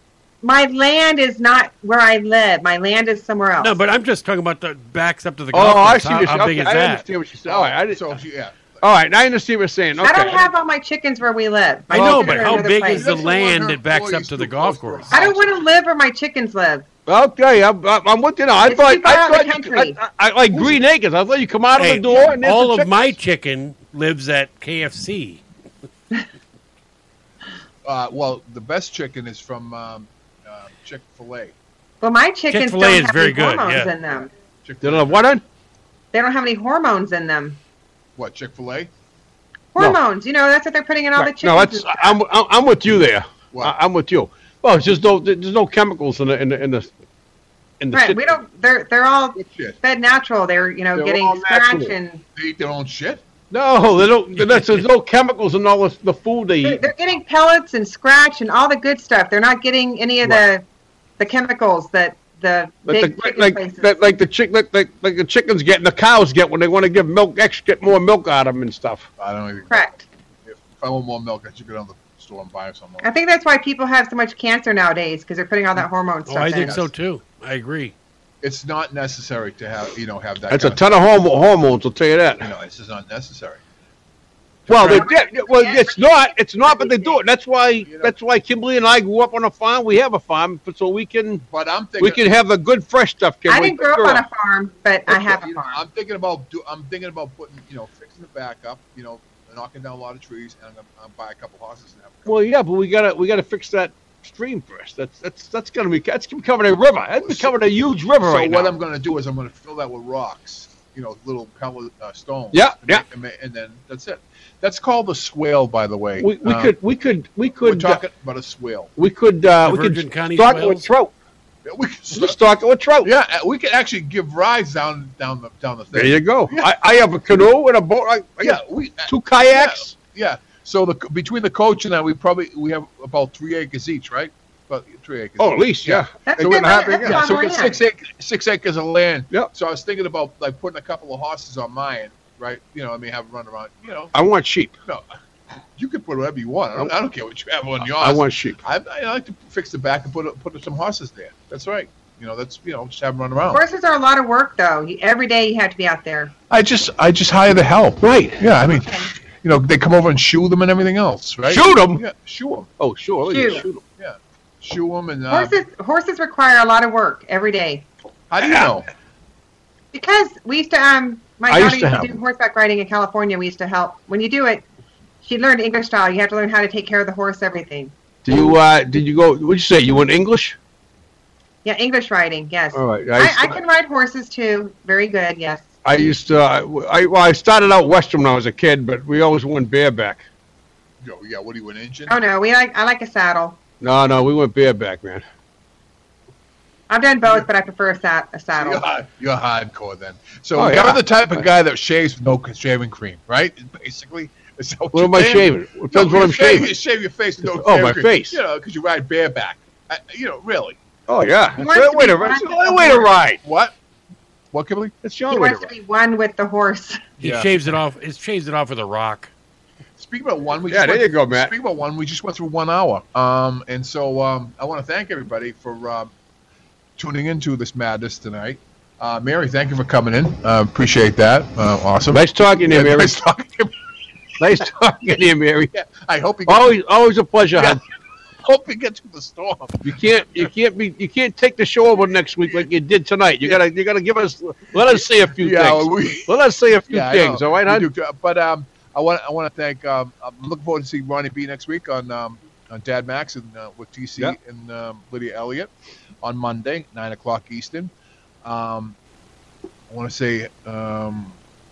My land is not where I live. My land is somewhere else. No, but I'm just talking about the backs up to the oh, golf course. Oh, I course. see. How, what how you- big okay, is I that? understand what you said. All oh, right. I didn't, So, yeah. All right. I understand what you're saying. Okay. I don't have all my chickens where we live. My I know, chickens but are how another big place. is the She doesn't want land that backs up to the too golf close to course? I don't want to live where my chickens live. Okay, I'm, I'm I'm with you now. I It's thought I thought you. I, I, I like green acres. I thought you come out of the door and all the of my chickens. chicken lives at KFC. Uh, well, the best chicken is from um, uh, Chick Fil A. Well, my chickens Chick-fil-A don't is have very any good, hormones yeah. in them. They don't have what on? They don't have any hormones in them. What Chick Fil A? Hormones, you know, that's what they're putting in all the Right. chickens. No, that's and stuff. I'm, I'm I'm with you there. What? I, I'm with you. Well, it's just no there's no chemicals in the in the in the in the right. shit. We don't. They're they're all fed natural. They're you know They're getting scratch and They eat their own shit. No, they don't. That's, there's no chemicals in all the, the food they they're, eat. they're getting pellets and scratch and all the good stuff. They're not getting any of the the chemicals that the Like big the, chicken like, places. that, like the chick, like, like, like the chickens get, and the cows get when they want to give milk, extra, get more milk out of them and stuff. I don't even. Correct. If I want more milk, I should go down to the store and buy some more. I think that's why people have so much cancer nowadays because they're putting all that mm. hormone Oh, stuff I in. think so too. I agree. It's not necessary to have you know have that. That's a kind ton of hormo- hormones. I'll tell you that. Of, you know, it's just not necessary. Well, they did. Well, it's not. It's not, but they do it. That's why. That's why Kimberly and I grew up on a farm. We have a farm, so we can But I'm thinking. we can have the good fresh stuff. Kimberly. I didn't grow up on a farm, but I have a farm. I'm thinking about do, I'm thinking about putting you know fixing the back up. You know, knocking down a lot of trees, and I'm gonna, I'm buy a couple horses and have. Well, yeah, but we gotta we gotta fix that stream first. That's that's that's gonna be that's becoming a river. That's becoming a huge river so right what now. I'm gonna do is I'm gonna fill that with rocks. You know, little pellet uh, stones. Yeah, and yeah. make- and, then that's it. That's called a swale, by the way. we, we Um, could we could we We're could uh, about a swale. we could uh, we Virgin could County stock it with swales? trout. Yeah, we could We start- could stock with trout. yeah, we could actually give rides down down the down the thing. There you go. Yeah. I, I have a canoe and a boat. I, I Yeah, we uh, two kayaks. yeah. So the between the coach and I, we probably we have about three acres each, right? About three acres. Oh, at least yeah. That's Two good and half land. acres. That's Yeah, a lot so we got land. six acres, six acres of land. Yep. So I was thinking about like putting a couple of horses on mine, right? You know, I mean, have them run around. You know, I want sheep. no, you can put whatever you want. I don't, I don't care what you have on yours. I want sheep. I, I like to fix the back and put put some horses there. That's right. You know, that's you know, just have them run around. Horses are a lot of work, though. You, every day you have to be out there. I just I just hire the help. Right. Yeah, I mean, you know, they come over and shoe them and everything else, right? them Yeah, shoe them, Oh, sure. Oh, shoot. Shoot 'em. Shoe them, and uh, Horses horses require a lot of work every day how do you know? because we used to um my I daughter used used to to, do horseback riding in California. We used to help. When you do it, she learned English style. You have to learn how to take care of the horse, everything. Do you uh did you go? What'd you say? You went English? Yeah, English riding. Yes, All right. I, I can ride horses too. Very good. Yes. I used to. I, I well, I started out western when I was a kid, but we always went bareback. Yo, yeah, what are you an engine? Oh no, we like I like a saddle. No, no, we went bareback, man. I've done both, but I prefer a, sat- a saddle. You're, hard, you're hardcore then. So Oh, you're yeah. the type of guy that shaves with no shaving cream, right? Basically, is that what, What you're am I shaving? It depends No, what you I'm shave, shaving. You shave your face with no Oh, shaving my cream. face. You know, because you ride bareback. I, you know, really. Oh yeah, He that's the way to, black that's the only way to ride. What? What, Kimberly? It's He Sean with wants it. to be one with the horse. He Yeah. shaves it off. He shaves it off with a rock. Speaking about one, we Yeah, just there went, you go, Matt. Speaking about one, we just went through one hour, um, and so um, I want to thank everybody for um, tuning into this madness tonight. Uh, Mary, thank you for coming in. Uh, appreciate that. Uh, awesome. Nice talking to you, Mary. nice talking to you. Nice talking to you, Mary. I hope you get, Always, always a pleasure. Yeah. hope you get through the storm. You can't, you can't be, you can't take the show over next week like you did tonight. You gotta, you gotta give us, let us say a few Yeah, things. we- let us say a few Yeah, things. All right, do, uh, But um, I want I want to thank. Um, I'm looking forward to seeing Ronnie B next week on um, on Dad Max and uh, with TC Yeah. and um, Lydia Elliott on Monday, nine o'clock Eastern. Um, I want to say um,